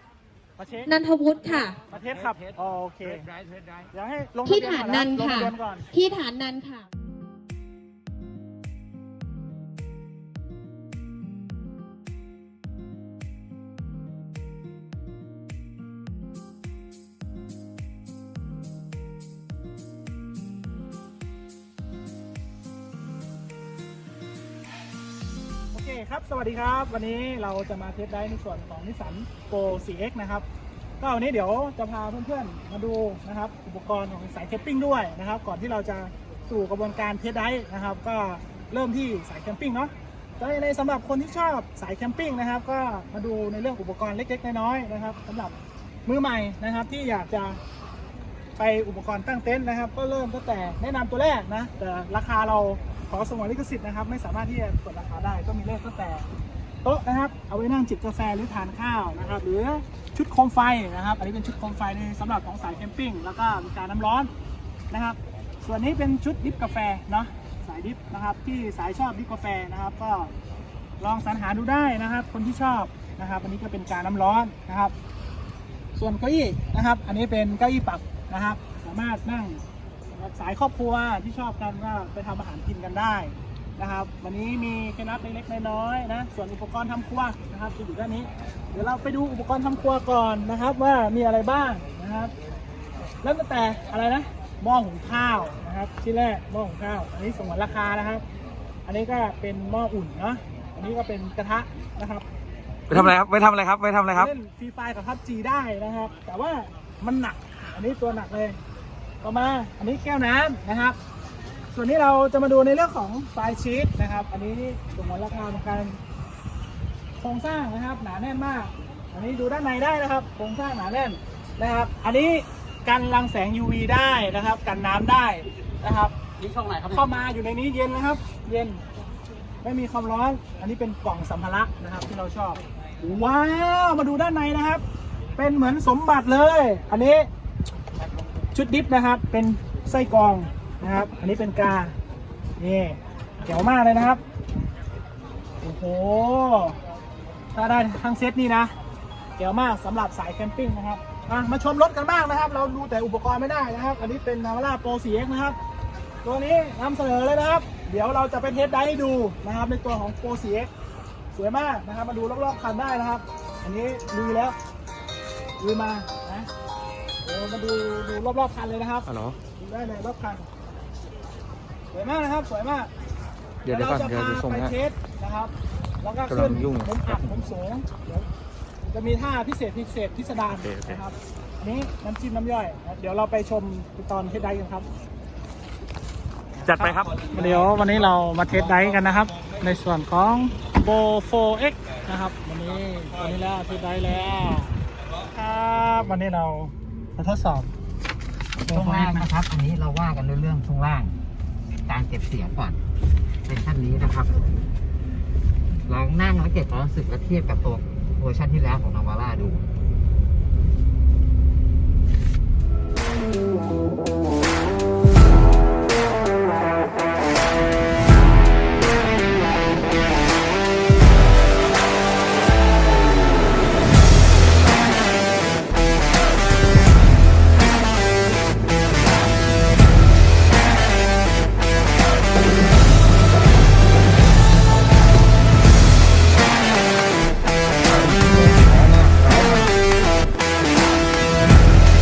มาเช็คนันทวุฒิค่ะ มาเทสขับโอเค เทสได้เทสได้เดี๋ยวให้ลงพี่ทะเบียฐานก่อนันลงค่ะ ทะเบียนก่อน พี่ฐานนันค่ะ ครับ สวัสดีครับ วันนี้เราจะมาเทสได้ในส่วนของนิสสันโ r 4X นะครับ ก็วันนี้เดี๋ยวจะพาเพื่อนๆ มาดูนะครับ อุปกรณ์ของสายแคมปิ้งด้วยนะครับ ก่อนที่เราจะสู่กระบวนการเทสได้นะครับ ก็เริ่มที่สายแคมปิ้งเนาะก็ในสำหรับคนที่ชอบสายแคมปิ้งนะครับ ก็มาดูในเรื่องอุปกรณ์เล็กๆ น้อยๆ นะครับสำหรับมือใหม่นะครับที่อยากจะไปอุปกรณ์ตั้งเต็นท์นะครับ ก็เริ่มตั้งแต่แนะนำตัวแรกนะแต่ราคาเรา ขอสงวนลิขสิทธิ์นะครับ ไม่สามารถที่จะกดราคาได้ก็มีเลขตั้งแต่โต๊ะนะครับ เอาไว้นั่งจิบกาแฟหรือทานข้าวนะครับ หรือชุดโคมไฟนะครับ อันนี้เป็นชุดโคมไฟในสำหรับของสายแคมปิ้งแล้วก็มีการน้ำร้อนนะครับ ส่วนนี้เป็นชุดดิฟกาแฟเนาะสายดิฟนะครับ ที่สายชอบดิฟกาแฟนะครับ ก็ลองสรรหาดูได้นะครับ คนที่ชอบนะครับ อันนี้ก็เป็นการน้ำร้อนนะครับ ส่วนเก้าอี้นะครับ อันนี้เป็นเก้าอี้ปรับนะครับ สามารถนั่ง สำหรับสายครอบครัวที่ชอบกันก็ไปทำอาหารกินกันได้นะครับ วันนี้มีเคล็ดลับเล็กๆน้อยๆนะ ส่วนอุปกรณ์ทำครัวนะครับจะอยู่ด้านนี้ เดี๋ยวเราไปดูอุปกรณ์ทำครัวก่อนนะครับ ว่ามีอะไรบ้างนะครับเริ่มตั้งแต่อะไรนะหม้อหุงข้าวนะครับที่แรกหม้อหุงข้าวอันนี้สงวนราคานะครับ อันนี้ก็เป็นหม้ออุ่นเนาะอันนี้ก็เป็นกระทะนะครับไปทำอะไรครับไปทำอะไรครับไปทำอะไรครับเล่นฟรีไฟกับพับจีได้นะครับ แต่ว่ามันหนัก อันนี้ตัวหนักเลย ต่อมาอันนี้แก้วน้ำนะครับ ส่วนนี้เราจะมาดูในเรื่องของไฟชีตนะครับ อันนี้สมมติราคาของการโครงสร้างนะครับ หนาแน่นมาก อันนี้ดูด้านในได้นะครับ โครงสร้างหนาแน่นนะครับ อันนี้กันรังแสง UV ได้นะครับ กันน้ำได้นะครับนี่ช่องไหนครับเข้ามาอยู่ในนี้เย็นนะครับ เย็นไม่มีความร้อน อันนี้เป็นกล่องสัมภาระนะครับ ที่เราชอบ ว้าว มาดูด้านในนะครับ เป็นเหมือนสมบัติเลย อันนี้ ชุดดิฟนะครับ เป็นไส้กรองนะครับ อันนี้เป็นกาเนี่เจ๋วมากเลยนะครับ โอ้โห ถ้าได้ทั้งเซตนี่นะเจ๋วมากสำหรับสายแคมปิ้งนะครับอะมาชมรถกันบ้างนะครับ เราดูแต่อุปกรณ์ไม่ได้นะครับ อันนี้เป็นนาวาร่าโปร 4X นะครับ ตัวนี้นำเสนอเลยนะครับ เดี๋ยวเราจะไปเทสได้ให้ดูนะครับ ในตัวของโปร 4X สวยมากนะครับ มาดูรอบๆคันได้นะครับ อันนี้ลุยแล้วลุยมา ยวมาดูดูรอบๆคันเลยนะครับฮัลโหลดูได้เลยรอบคันสวยมากนะครับสวยมากเดี๋ยวเดี๋ยวก่อนเดี๋ยวราจะจะส่งพาไปให้ เทสนะครับ แล้วก็กำลัขึ้งนยุ่งผมอัดผมสูงเดี๋ยวจะมีท่าพิเศษพิเศษพิสดารโอเคโอเค นะครับอันนี้น้ำจิ้มน้ำย่อยนะเดี๋ยวเราไปชมตอนเทสได้กันครับ จัดไปครับ เดี๋ยววันนี้เรามาเทสไดฟ์กันนะครับ ในส่วนของ b o 4X นะครับ วันนี้วันนี้แล้วเทสไดฟ์แล้วครับวันนี้เรา มาทดสอบช่วงแรกนะครับ อันนี้เราว่ากันเรื่องช่วงล่าง การเก็บเสียงก่อน เป็นขั้นนี้นะครับ ลองนั่งแล้วเก็บความรู้สึกและเทียบกับตัวเวอร์ชันที่แล้วของนาวาร่าดู